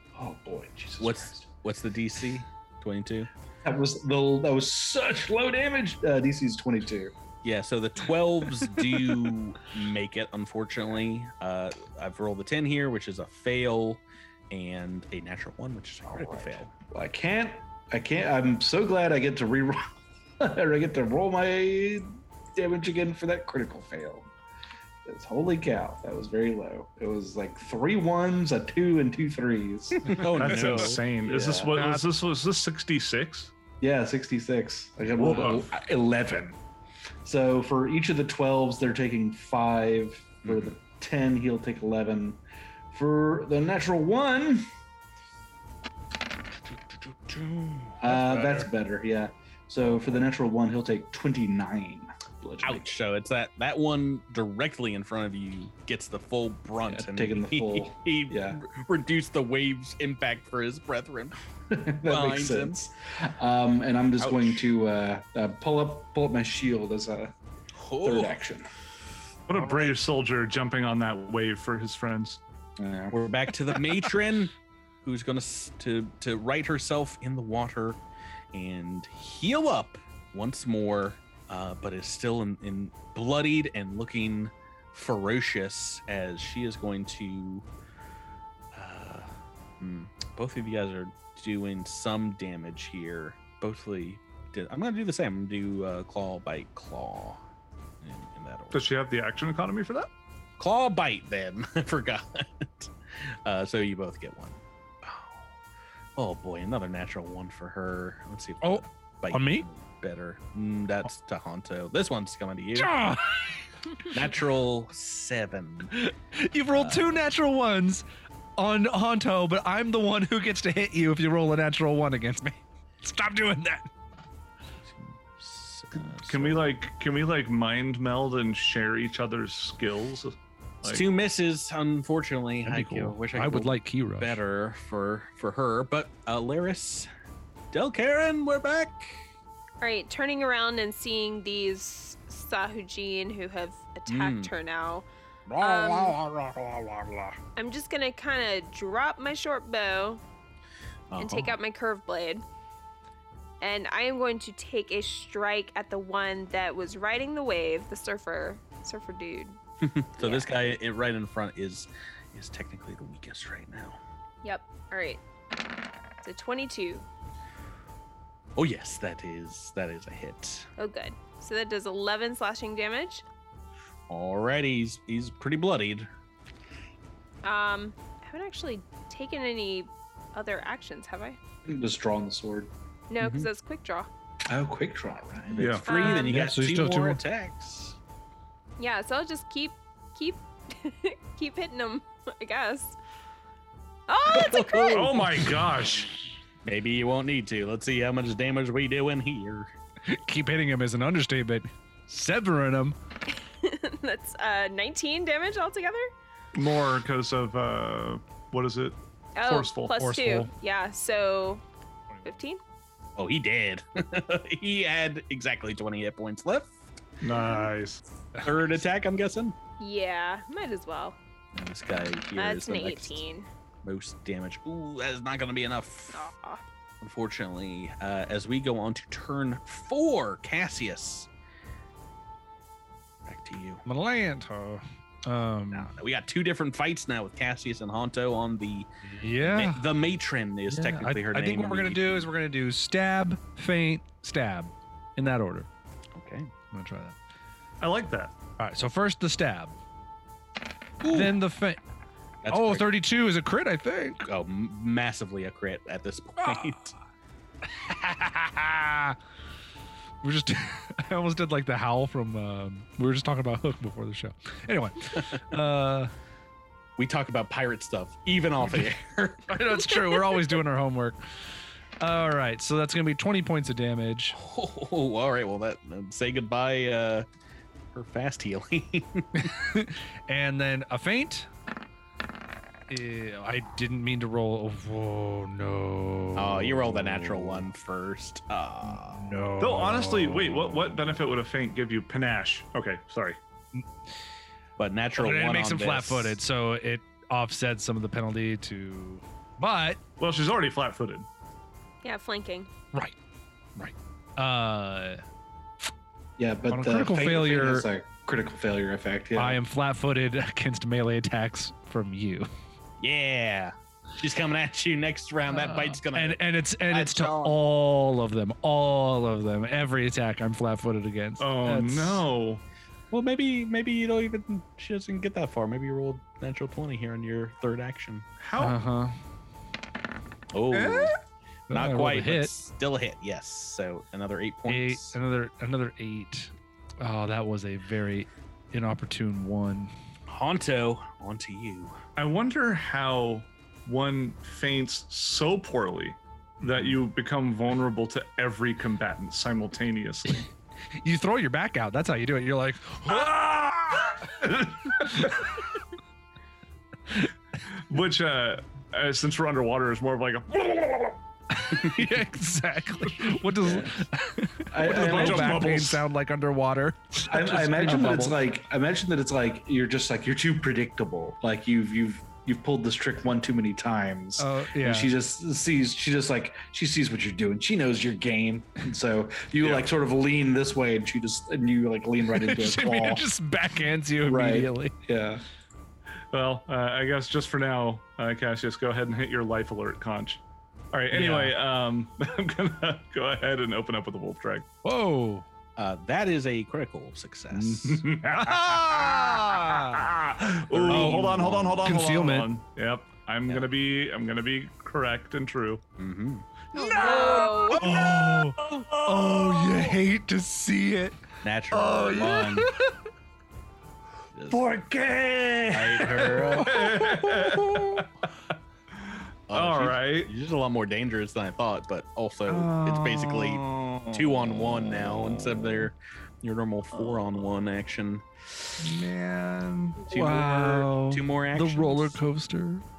Oh boy, Jesus What's- Christ. what's the DC? 22? That was the that was such low damage. Uh, DC's twenty two. Yeah, so the 12s do make it, unfortunately. Uh, I've rolled a 10 here, which is a fail, and a natural 1, which is a critical Alright. fail. Well, I can't. I can't. I'm so glad I get to reroll. or I get to roll my damage again for that critical fail. Because holy cow, that was very low. It was like three ones, a two, and two threes. Oh That's no! insane. Is this Yeah. what was this was this 66? yeah, sixty-six. I got a Whoa. eleven. So for each of the twelves, they're taking five. For the ten, he'll take eleven. For the natural one, uh, that's better. Yeah. So for the natural one, he'll take twenty-nine. bludgeoning. Ouch! So it's that that one directly in front of you gets the full brunt Yeah, taking the he- full- He, yeah. re- reduced the waves impact for his brethren. that Behind makes him. sense. Um, and I'm just Ouch. going to uh, uh, pull up pull up my shield as a third Oh, action. What a brave soldier jumping on that wave for his friends. Yeah. we're back to the matron, who's gonna s- to to right herself in the water, and heal up once more, uh, but is still in, in bloodied and looking ferocious as she is going to. Uh, hmm, both of you guys are doing some damage here. Bothly, did, I'm gonna do the same. I'm gonna do uh, claw bite claw. In, in that order Does she have the action economy for that? claw bite then i forgot uh, so you both get one. Oh boy another natural one for her let's see if Oh, that bite on me? is better Mm, that's to honto this one's coming to you Ah, natural seven You've rolled two natural ones on Honto, but I'm the one who gets to hit you if you roll a natural one against me. Stop doing that. S- uh, so- Can we like can we like mind meld and share each other's skills? It's like- two misses unfortunately i cool. wish i, I could would roll like Key Rush. better for for her but uh laris del karen we're back All right, turning around and seeing these Sahujin who have attacked Mm. her now. Um, I'm just gonna kind of drop my short bow and take Uh-huh. out my curved blade. And I am going to take a strike at the one that was riding the wave, the surfer, surfer dude. so yeah. this guy i- right in front is is technically the weakest right now Yep. All right. So 22. Oh yes, that is that is a hit. Oh, good. So that does 11 slashing damage. Alrighty, he's he's pretty bloodied. Um, I haven't actually taken any other actions, have I? Just drawing the sword. No, because Mhm. that's quick draw. Oh, quick draw, right? If Yeah. it's free, then you Um, Yeah, got so you two, still more have two more. attacks. Yeah, so I'll just keep, keep, keep hitting them, I guess. Oh, that's a crit! Oh my gosh. Maybe you won't need to. Let's see how much damage we do in here. Keep hitting him is an understatement. Severing him. that's uh, 19 damage altogether. More because of uh what is it? Oh, Forceful, plus two. forceful. Yeah, so 15. Oh, he did. he had exactly 20 hit points left. Nice. Third attack, I'm guessing. Yeah, might as well. And this guy here is That's the an next 18. most damage. Ooh, that is not going to be enough. Aw. Unfortunately, uh, as we go on to turn four, Cassius. Back to you. Melanto. Um, No, no, we got two different fights now with Cassius and Honto on the Yeah. ma- the matron is Yeah, technically I, her I name. think what in we're gonna the- E do is we're gonna do stab, faint, stab, in that order. okay. I'm gonna try that. I like that. All right. So first the stab, then the faint. That's Oh, great. 32 is a crit, I think. Oh, m- massively a crit at this point. Ah. we're just. I almost did like the howl from. Um, we were just talking about Hook before the show. Anyway, uh, we talk about pirate stuff even off the air. I know it's true. We're always doing our homework. All right, so that's gonna be 20 points of damage. oh, all right. Well, that say goodbye. Uh, her fast healing. And then a feint. Eh, I didn't mean to roll. Oh, whoa, no. oh, you rolled the natural one first. Oh. No. Though honestly, wait, what what benefit would a feint give you? Panache. Okay, sorry. But natural But one. it makes on him this- flat footed, so it offsets some of the penalty to. But, Well, she's already flat footed. Yeah, flanking. right, right. Uh, Yeah, but uh, On a the critical faint- faint failure- is a critical failure effect. Yeah. I am flat footed against melee attacks from you. Yeah. She's coming at you next round. That Uh, bite's gonna. And, and it's and it's That's to all. all of them, all of them. Every attack I'm flat footed against. Oh That's- no. Well, maybe maybe you don't even she doesn't get that far. Maybe you rolled natural twenty here on your third action. How? Uh huh. Oh, I not rolled a quite. hit. But still a hit. Yes. So another eight Eight, points. another another eight. Oh, that was a very inopportune one. Honto, onto you. I wonder how one faints so poorly that you become vulnerable to every combatant simultaneously. You throw your back out. That's how you do it. You're like, Which, uh, uh, since we're underwater, is more of like a. yeah, exactly. What does I, what I does imagine, low back pain bubbles. sound like underwater? I- I Just, you know, imagine that it's bubble. like I imagine that it's like you're just like you're too predictable. Like you've you've you've pulled this trick one too many times. Oh yeah. And she just sees, she just like, she sees what you're doing. She knows your game. And so you Yeah. like sort of lean this way and she just, and you like lean right into She a claw. just backhands you Right. immediately. Yeah. Well, uh, I guess just for now, uh, Cassius, go ahead and hit your life alert conch. All right. Anyway, um, I'm gonna go ahead and open up with the wolf drag. Whoa. Uh, that is a critical success. Oh, Ooh, Oh, hold on, hold on, hold on, concealment. Hold on, hold on. Yep, I'm Yeah. gonna be, I'm gonna be correct and true. hmm No! Oh. Oh, you hate to see it. Natural Oh, yeah. one. Just bite her. Oh, All she's- right. You're just a lot more dangerous than I thought, but also it's basically Oh. two on one now instead of their your normal four on one action. Man, Two Wow. more two more actions. The roller coaster.